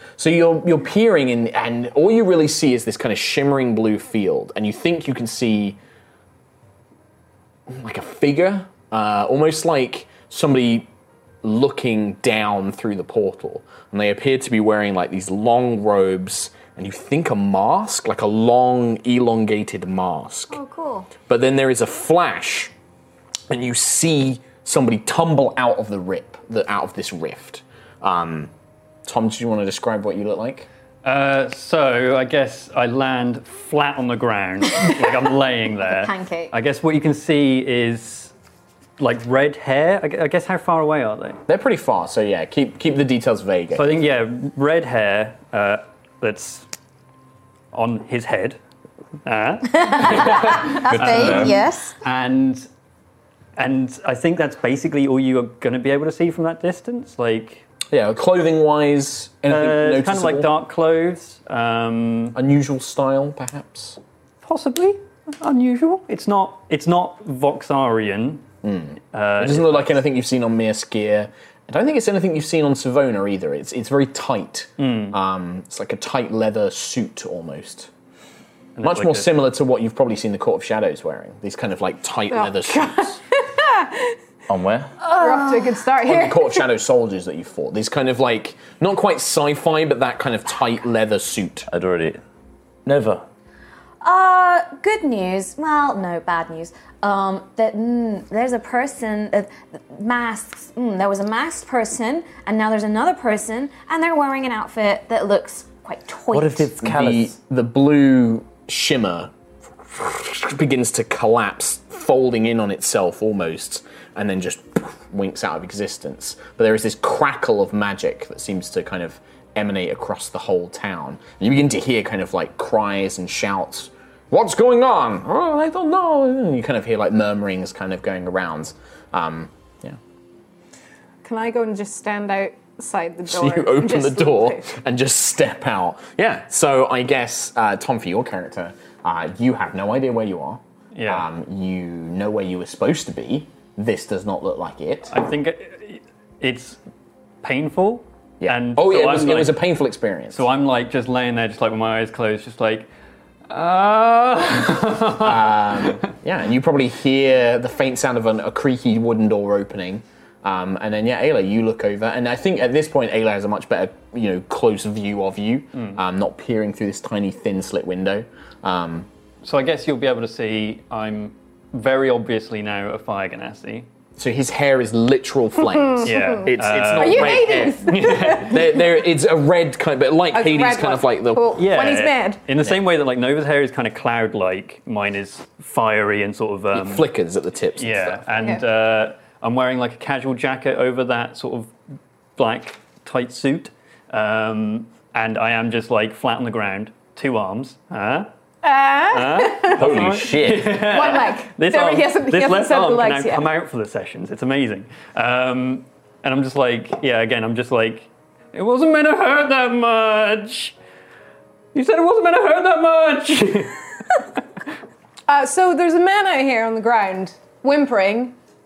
So you're you're peering in, and all you really see is this kind of shimmering blue field, and you think you can see like a figure, uh, almost like somebody looking down through the portal, and they appear to be wearing like these long robes, and you think a mask, like a long elongated mask. Oh, cool. But then there is a flash, and you see somebody tumble out of the rip, the, out of this rift. Um, Tom, do you want to describe what you look like? Uh, so I guess I land flat on the ground, like I'm laying there. pancake. I guess what you can see is like red hair. I gue- I guess how far away are they? They're pretty far, so yeah, keep keep the details vague. So I think yeah, red hair uh, that's on his head, uh, Fade, yes. and and I think that's basically all you are going to be able to see from that distance. Like yeah, clothing wise, anything uh, it's noticeable? kind of like dark clothes, um, Unusual style, perhaps. possibly unusual. It's not Uh, it's not Voxarian. Hmm. It doesn't look like anything you've seen on Mirskir. I don't think it's anything you've seen on Savona either. It's it's very tight. Hmm. Um, it's like a tight leather suit almost. Much like more a- similar to what you've probably seen the Court of Shadows wearing. These kind of like tight leather suits. On where? Oh, We're off to a good start Like here. the Court of Shadow soldiers that you fought. These kind of like, not quite sci fi, but that kind of tight leather suit. I'd already. Nova. Uh, good news. Well, no, bad news. Um, that mm, there's a person that that masks. Mm, there was a masked person, and now there's another person, and they're wearing an outfit that looks quite toy. the, the blue shimmer begins to collapse, folding in on itself almost, and then just winks out of existence. But there is this crackle of magic that seems to kind of emanate across the whole town. And you begin to hear kind of like cries and shouts. What's going on? Oh, I don't know. And you kind of hear like murmurings kind of going around. Um, yeah. Can I go and just stand outside the door? So you and open the just- door and just step out. Yeah. So I guess uh, Tom, for your character, uh, you have no idea where you are. Yeah. Um, you know where you were supposed to be. This does not look like it. I think it, it's painful. Yeah. And Oh yeah, so it was, I'm it was a like- painful experience. So I'm like just laying there, just like with my eyes closed, just like, uh, Um, yeah, and you probably hear the faint sound of an, a creaky wooden door opening. Um, and then yeah, Ayla, you look over, and I think at this point Ayla has a much better, you know, close view of you, um, not peering through this tiny thin slit window. Um, so I guess you'll be able to see I'm very obviously now a fire ganassi. so his hair is literal flames. Yeah. It's, it's not Are you red hair. Hades? There, there, it's a red kind, but like Oh, A Hades, red kind one. of like the. Cool. Yeah. When he's mad. In the same way that like Nova's hair is kind of cloud-like, mine is fiery and sort of um, flickers at the tips. and Yeah, stuff. and uh, I'm wearing like a casual jacket over that sort of black tight suit, um, and I am just like flat on the ground, two arms. Huh? Uh? holy shit! One leg. This, There- arm, he hasn't, he this hasn't left said arm the can legs now yet. come out for the sessions. It's amazing. Um, and I'm just like, yeah, again, I'm just like, it wasn't meant to hurt that much. You said it wasn't meant to hurt that much. Uh, so there's a man out here on the ground, whimpering,